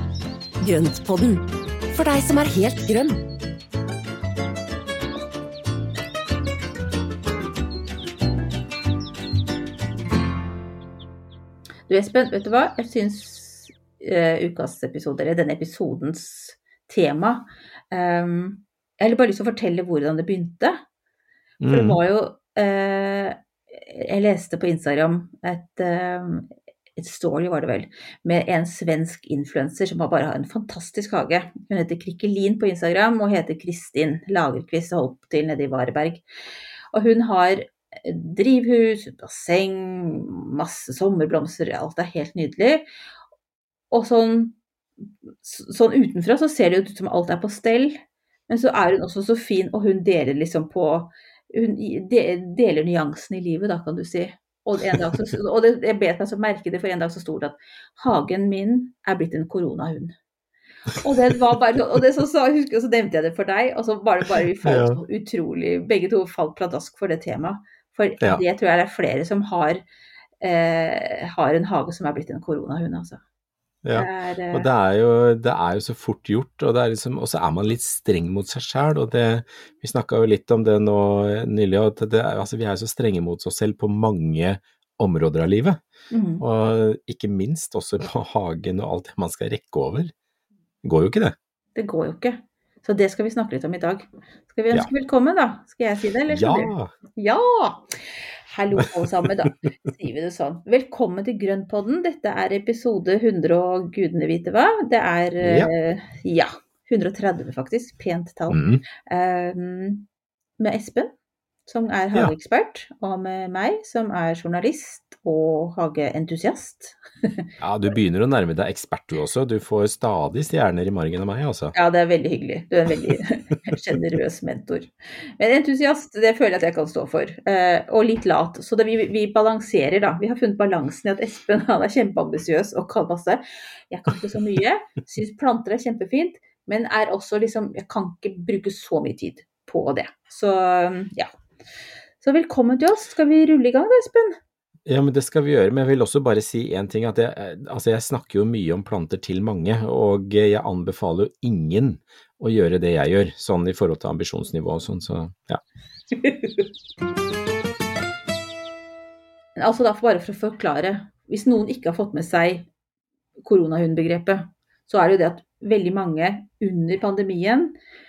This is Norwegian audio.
Grøntpodden, for deg som er helt grønn. Du Espen, vet du hva? Jeg syns uh, ukas episode, eller denne episodens tema um, Jeg har bare lyst til å fortelle hvordan det begynte. For det Mm. var jo uh, Jeg leste på Instagram et, uh, et story, var det vel, med en svensk influenser som bare har en fantastisk hage. Hun heter Krikkelin på Instagram og heter Kristin Lagerkvist og holdt til nede i Vareberg. Og hun har drivhus, basseng, masse sommerblomster, alt er helt nydelig. Og sånn, sånn utenfra så ser det ut som alt er på stell, men så er hun også så fin, og hun deler liksom på Hun deler nyansene i livet, da, kan du si. Og, en dag så, og det, jeg bet meg så merke det, for en dag så sto det at hagen min er blitt en koronahund. Og det var bare, og det så, så, husker, så nevnte jeg det for deg, og så var det bare vi falt Ja. utrolig Begge to falt pladask for det temaet. For Ja. det tror jeg det er flere som har, eh, har en hage som er blitt en koronahund, altså. Ja. Det er, eh, Og det er, jo, det er jo så fort gjort, og, det liksom, så er man litt streng mot seg sjæl. Vi snakka jo litt om det nå nylig, at det, altså, vi er jo så strenge mot oss selv på mange områder av livet. Mm. Og ikke minst også på hagen og alt det man skal rekke over. Det går jo ikke det. Det går jo ikke. Så det skal vi snakke litt om i dag. Skal vi Ja. ønske velkommen, da? Skal jeg si det, eller skal du? Ja! Ja! Hallo alle sammen, da. Sier vi det sånn. Velkommen til Grønnpodden. Dette er episode 100 og gudene vite hva. Det er eh, ja. 130 faktisk. Pent tall. Mm. Eh, med Espen, som er Ja. hageekspert, og med meg, som er journalist og hageentusiast. ja, du begynner å nærme deg ekspert du også. Du får stadig stjerner i margen av meg, altså. Ja, det er veldig hyggelig. Du er en veldig sjenerøs mentor. Men entusiast, det føler jeg at jeg kan stå for. Eh, og litt lat. Så det, vi, vi balanserer, da. Vi har funnet balansen i at Espen han er kjempeambisiøs og kan masse. Jeg kan ikke så mye. Syns planter er kjempefint, men er også liksom Jeg kan ikke bruke så mye tid på det. Så ja. Så velkommen til oss. Skal vi rulle i gang da, Espen? Ja, men det skal vi gjøre. Men jeg vil også bare si én ting. at jeg, altså jeg snakker jo mye om planter til mange, og jeg anbefaler jo ingen å gjøre det jeg gjør, sånn i forhold til ambisjonsnivå og sånn, så ja. Altså da, bare for å forklare. Hvis noen ikke har fått med seg koronahundbegrepet, så er det jo det at veldig mange under pandemien